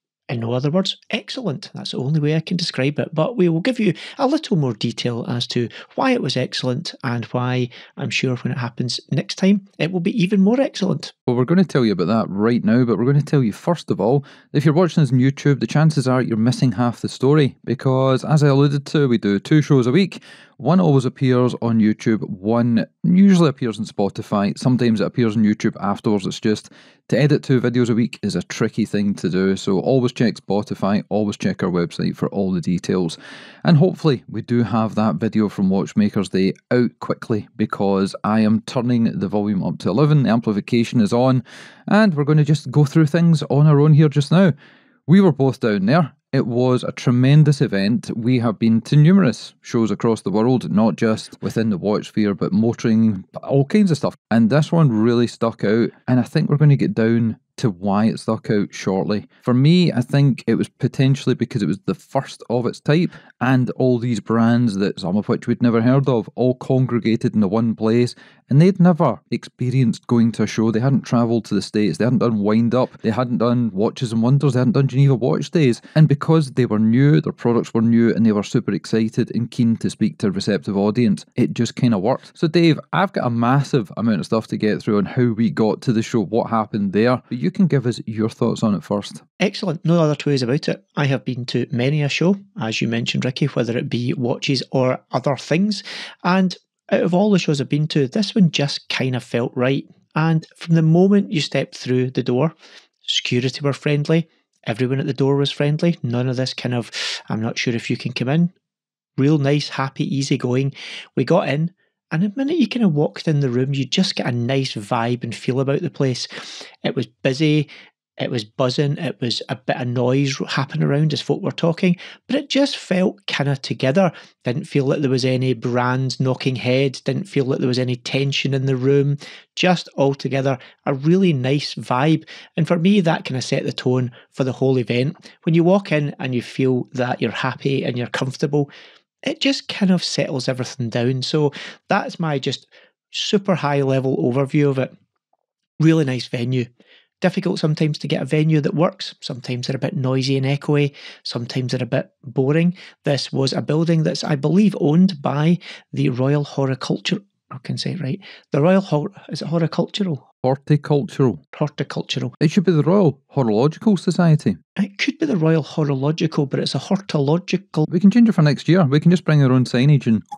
in no other words, excellent. That's the only way I can describe it. But we will give you a little more detail as to why it was excellent and why I'm sure when it happens next time, it will be even more excellent. Well, we're going to tell you about that right now, but we're going to tell you first of all, if you're watching this on YouTube, the chances are you're missing half the story because, as I alluded to, we do two shows a week. One always appears on YouTube, one usually appears on Spotify. Sometimes it appears on YouTube afterwards. It's just to edit two videos a week is a tricky thing to do. So always check Spotify, always check our website for all the details. And hopefully, we do have that video from Watchmakers Day out quickly because I am turning the volume up to 11. The amplification is on, and we're going to just go through things on our own here just now. We were both down there it was a tremendous event. We have been to numerous shows across the world, not just within the watch sphere, but motoring, all kinds of stuff. And this one really stuck out. And I think we're going to get down to why it stuck out shortly. For me, I think it was potentially because it was the first of its type, and all these brands that some of which we'd never heard of all congregated in the one place, and they'd never experienced going to a show. They hadn't travelled to the States, they hadn't done Wind Up, they hadn't done Watches and Wonders, they hadn't done Geneva Watch Days. And because they were new, their products were new, and they were super excited and keen to speak to a receptive audience, it just kind of worked. So, Dave, I've got a massive amount of stuff to get through on how we got to the show, what happened there. But you can give us your thoughts on it first. Excellent. No other two ways about it. I have been to many a show, as you mentioned, Ricky, whether it be watches or other things. And out of all the shows I've been to, this one just kind of felt right. And from the moment you stepped through the door, security were friendly. Everyone at the door was friendly. None of this kind of, I'm not sure if you can come in. Real nice, happy, easy going. We got in, and the minute you kind of walked in the room, you just get a nice vibe and feel about the place. It was busy, it was buzzing, it was a bit of noise happening around as folk were talking, but it just felt kind of together. Didn't feel that there was any brands knocking heads, didn't feel that there was any tension in the room, just altogether a really nice vibe. And for me, that kind of set the tone for the whole event. When you walk in and you feel that you're happy and you're comfortable, it just kind of settles everything down. So that's my just super high level overview of it. Really nice venue. Difficult sometimes to get a venue that works. Sometimes they're a bit noisy and echoey. Sometimes they're a bit boring. This was a building that's, I believe, owned by the Royal Horticulture. I can say it right. The Royal Hor- is it horticultural? Horticultural. Horticultural. It should be the Royal Horological Society. It could be the Royal Horological, but it's a hortological. We can change it for next year. We can just bring our own signage and